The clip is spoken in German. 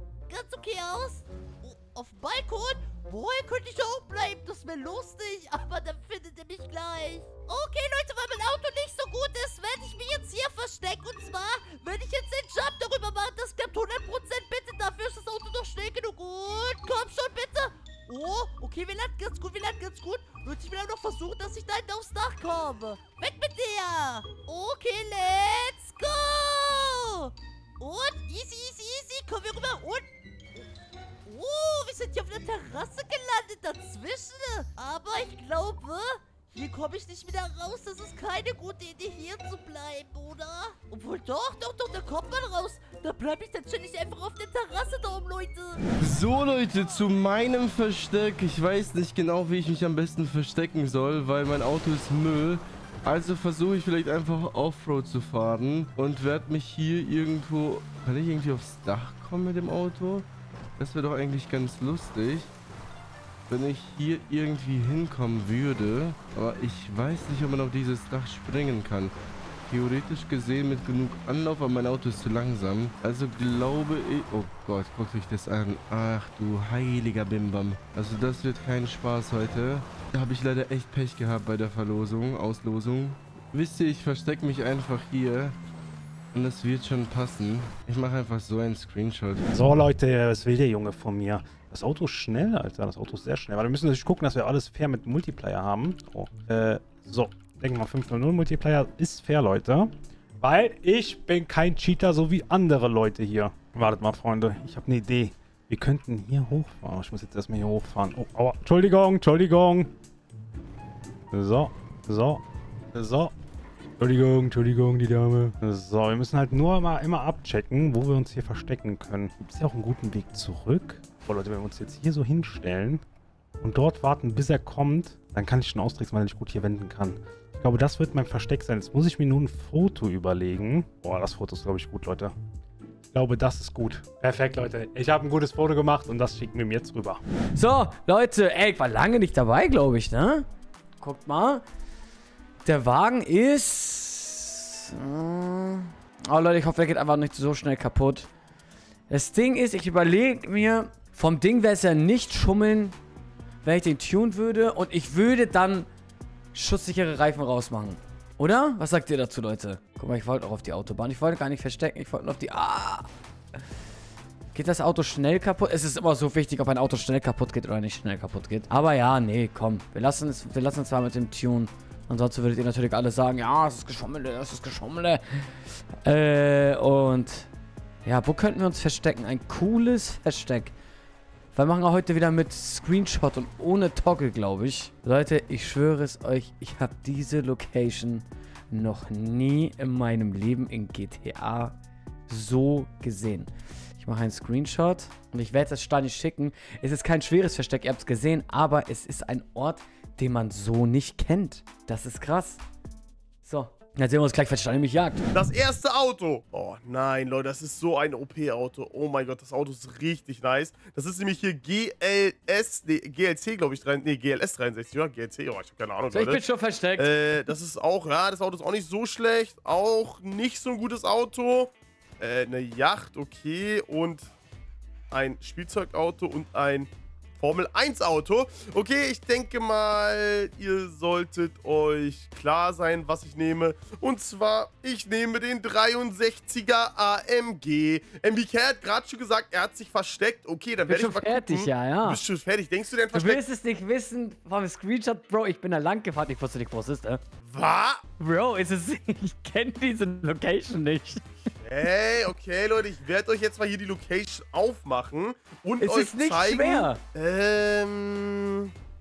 ich wieder noch versuchen, dass ich da hinten aufs Dach komme. Weg mit dir. Okay, let's go. Und, easy, easy, easy. Kommen wir rüber. Und, Oh, wir sind hier auf einer Terrasse gelandet dazwischen. Aber ich glaube, hier komme ich nicht wieder raus. Das ist keine gute Idee, hier zu bleiben, oder? Obwohl, doch, doch, doch, da kommt man raus. Da bleibe ich dann einfach auf der Terrasse da oben, Leute. So, Leute, zu meinem Versteck. Ich weiß nicht genau, wie ich mich am besten verstecken soll, weil mein Auto ist Müll. Also versuche ich vielleicht einfach Offroad zu fahren und werde mich hier irgendwo... Kann ich irgendwie aufs Dach kommen mit dem Auto? Das wäre doch eigentlich ganz lustig, wenn ich hier irgendwie hinkommen würde. Aber ich weiß nicht, ob man auf dieses Dach springen kann. Theoretisch gesehen mit genug Anlauf, aber mein Auto ist zu langsam. Also glaube ich... Oh Gott, guckt euch das an. Ach du heiliger Bimbam. Also das wird kein Spaß heute. Da habe ich leider echt Pech gehabt bei der Verlosung, Auslosung. Wisst ihr, ich verstecke mich einfach hier. Und das wird schon passen. Ich mache einfach so einen Screenshot. So, Leute, was will der Junge von mir? Das Auto ist schnell, Alter. Das Auto ist sehr schnell. Aber wir müssen natürlich gucken, dass wir alles fair mit Multiplayer haben. Oh. Äh, so. Denken wir mal, 500 Multiplayer ist fair, Leute. Weil ich bin kein Cheater, so wie andere Leute hier. Wartet mal, Freunde. Ich habe eine Idee. Wir könnten hier hochfahren. Ich muss jetzt erstmal hier hochfahren. Oh, aua. Entschuldigung, Entschuldigung. So, so, so. Entschuldigung, Entschuldigung, die Dame. So, wir müssen halt nur mal immer abchecken, wo wir uns hier verstecken können. Gibt es ja auch einen guten Weg zurück? Boah, Leute, wenn wir uns jetzt hier so hinstellen und dort warten, bis er kommt, dann kann ich schon austricksen, weil er nicht gut hier wenden kann. Ich glaube, das wird mein Versteck sein. Jetzt muss ich mir nun ein Foto überlegen. Boah, das Foto ist, glaube ich, gut, Leute. Ich glaube, das ist gut. Perfekt, Leute. Ich habe ein gutes Foto gemacht und das schicken wir ihm jetzt rüber. So, Leute, ey, ich war lange nicht dabei, glaube ich, ne? Guckt mal. Der Wagen ist... äh, Oh, Leute, ich hoffe, der geht einfach nicht so schnell kaputt. Das Ding ist, ich überlege mir, vom Ding wäre es ja nicht schummeln, wenn ich den tun würde. Und ich würde dann schusssichere Reifen rausmachen. Oder? Was sagt ihr dazu, Leute? Guck mal, ich wollte auch auf die Autobahn. Ich wollte gar nicht verstecken. Ich wollte nur auf die... Ah! Geht das Auto schnell kaputt? Es ist immer so wichtig, ob ein Auto schnell kaputt geht oder nicht schnell kaputt geht. Aber ja, nee, komm. Wir lassen es, wir lassen es zwar mit dem Tune. Ansonsten würdet ihr natürlich alle sagen, ja, es ist Geschummele, es ist Geschummele. Äh, und... Ja, wo könnten wir uns verstecken? Ein cooles Versteck. Wir machen auch heute wieder mit Screenshot und ohne Toggle, glaube ich. Leute, ich schwöre es euch, ich habe diese Location noch nie in meinem Leben in GTA so gesehen. Ich mache einen Screenshot und ich werde das Stani schicken. Es ist kein schweres Versteck, ihr habt es gesehen, aber es ist ein Ort, den man so nicht kennt. Das ist krass. So, jetzt sehen wir uns gleich, wenn Stani mich jagt. Das erste Auto. Oh nein, Leute, das ist so ein OP-Auto. Oh mein Gott, das Auto ist richtig nice. Das ist nämlich hier GLS, nee, GLC, glaube ich, nee, GLS 63, oder? GLC, oh, ich habe keine Ahnung, So, ich bin Leute. schon versteckt. Äh, das ist auch, ja, das Auto ist auch nicht so schlecht. Auch nicht so ein gutes Auto. Äh, eine Yacht, okay. Und ein Spielzeugauto und ein Formel 1 Auto. Okay, ich denke mal, ihr solltet euch klar sein, was ich nehme. Und zwar, ich nehme den 63er AMG. MBK hat gerade schon gesagt, er hat sich versteckt. Okay, dann werde ich mal fertig, gucken. ja, ja. Du bist schon fertig. Denkst du denn Du versteckt? willst es nicht wissen vom Screenshot, Bro. Ich bin da lang gefahren. Ich wusste nicht, wo es ist, äh. Was? Bro, ist es. Ich kenne diese Location nicht. Hey, okay, Leute, ich werde euch jetzt mal hier die Location aufmachen und Es euch ist nicht zeigen. schwer. Ähm.